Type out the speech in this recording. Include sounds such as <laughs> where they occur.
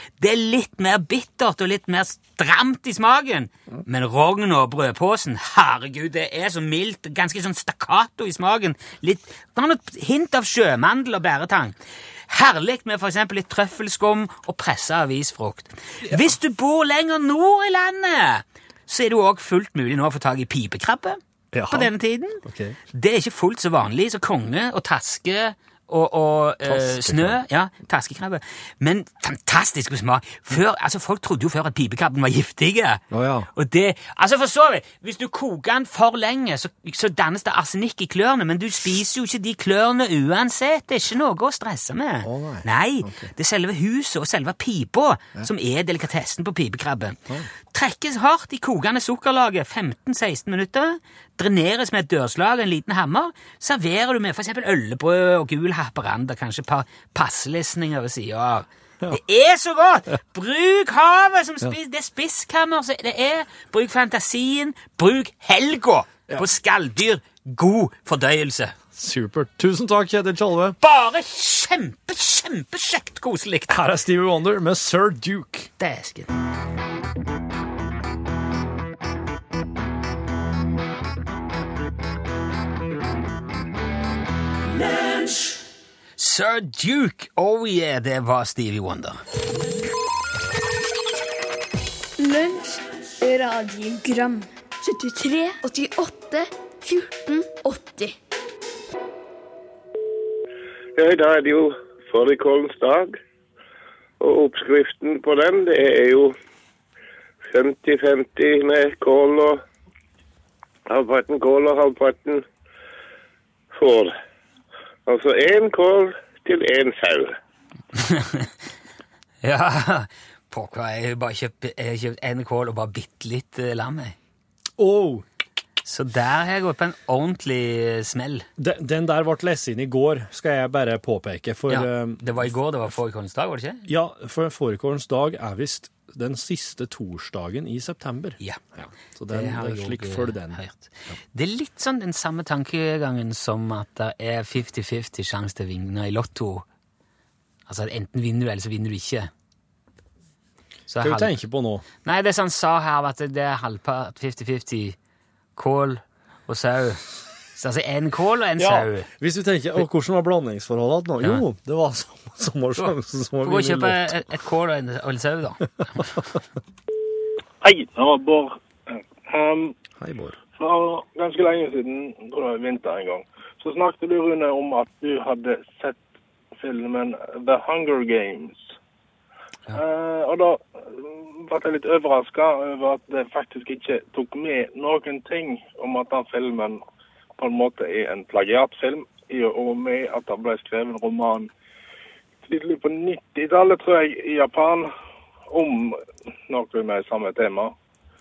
Det er litt mer bittert og litt mer stramt i smaken, men rogn og brødposen, herregud, det er så mildt, ganske sånn stakkato i smaken, litt, det har noe hint av sjømandel og bæretang. Herlig med for eksempel litt trøffelskum og presset avisfrukt. Hvis du bor lenger nord i landet, så er det jo også fullt mulig nå å få tag i pipekrabbe Ja. på denne tiden. Ok. Det er ikke fullt så vanlig så konge og taske og, og eh, Taskekrabbe. snø. Ja, taskekrabbe. Men fantastisk god smak. Før, altså, folk trodde jo før at pipekrabben var giftige. Å ja. Og det, altså for så vidt, Hvis du koker den for lenge, så, så dannes det arsenikk i klørne, men du spiser jo ikke de klørne uansett. Det er ikke noe å stresse med. Å, nei. Det er selve huset og selve pipa som er delikatessen på pipekrabben. Trekkes hardt i kokende sukkerlaget 15-16 minutter, dreneres med et dørslag og en liten hammer, serverer du med f.eks. øllebrød og gul haparanda, kanskje et par passlesninger ved sida av. Det er så godt! Bruk havet som spis, det er spiskammer som det er. Bruk fantasien. Bruk helga på skalldyr. God fordøyelse. Supert. Tusen takk, Kjetil Tjalve. Bare kjempe, kjempekjekt koselig. Her er Stevie Wonder med Sir Duke. Dæsken. Sir Duke, oh yeah, det var Stevie Wonder. Lunsj, radiogram 73, 88, 14, 80 Ja, i dag er det jo fårikålens dag. Og oppskriften på den, det er jo 50-50 med kål og halvparten kål og halvparten får. Altså én kål til én sau. <laughs> Ja, pokker, jeg har bare kjøpt, jeg har kjøpt en kål og bare bitte litt eh, lam. jeg. Oh. Så der har jeg gått på en ordentlig eh, smell. Den, den der ble lest inn i går, skal jeg bare påpeke. For, eh, Ja, ja. det var i går, det var forrige konsdag, var det ikke? Ja, for Fårikålens dag er visst den siste torsdagen i september. Ja. Så den, har det jeg er slik også følg den. hørt. Det er litt sånn den samme tankegangen som at det er 50-50 sjanse til å vinne i Lotto. Altså at enten vinner du, eller så vinner du ikke. Så Hva halv- tenker du på nå? Nei, det som han sa her, at det er halvpart 50-50 kål og sau. Så altså én kål og én sau. <laughs> Hvis du tenker, og hvordan var blandingsforholdet nå? Jo, det var som, som var sjansen som Få var gå og vinner kjøpe lott. et, et kål og en, og en <laughs> sau, da. Hei, det var Bård. Um, Hei, Bård. for ganske lenge siden, jeg tror det var i vinter en gang, så snakket du, Rune, om at du hadde sett filmen The Hunger Games. Eh, og da mm, ble jeg litt overraska over at det faktisk ikke tok med noen ting om at den filmen på en måte er en plagiatfilm, i og med at det ble skrevet en roman tidlig på 90-tallet, tror jeg, i Japan, om noe med samme tema.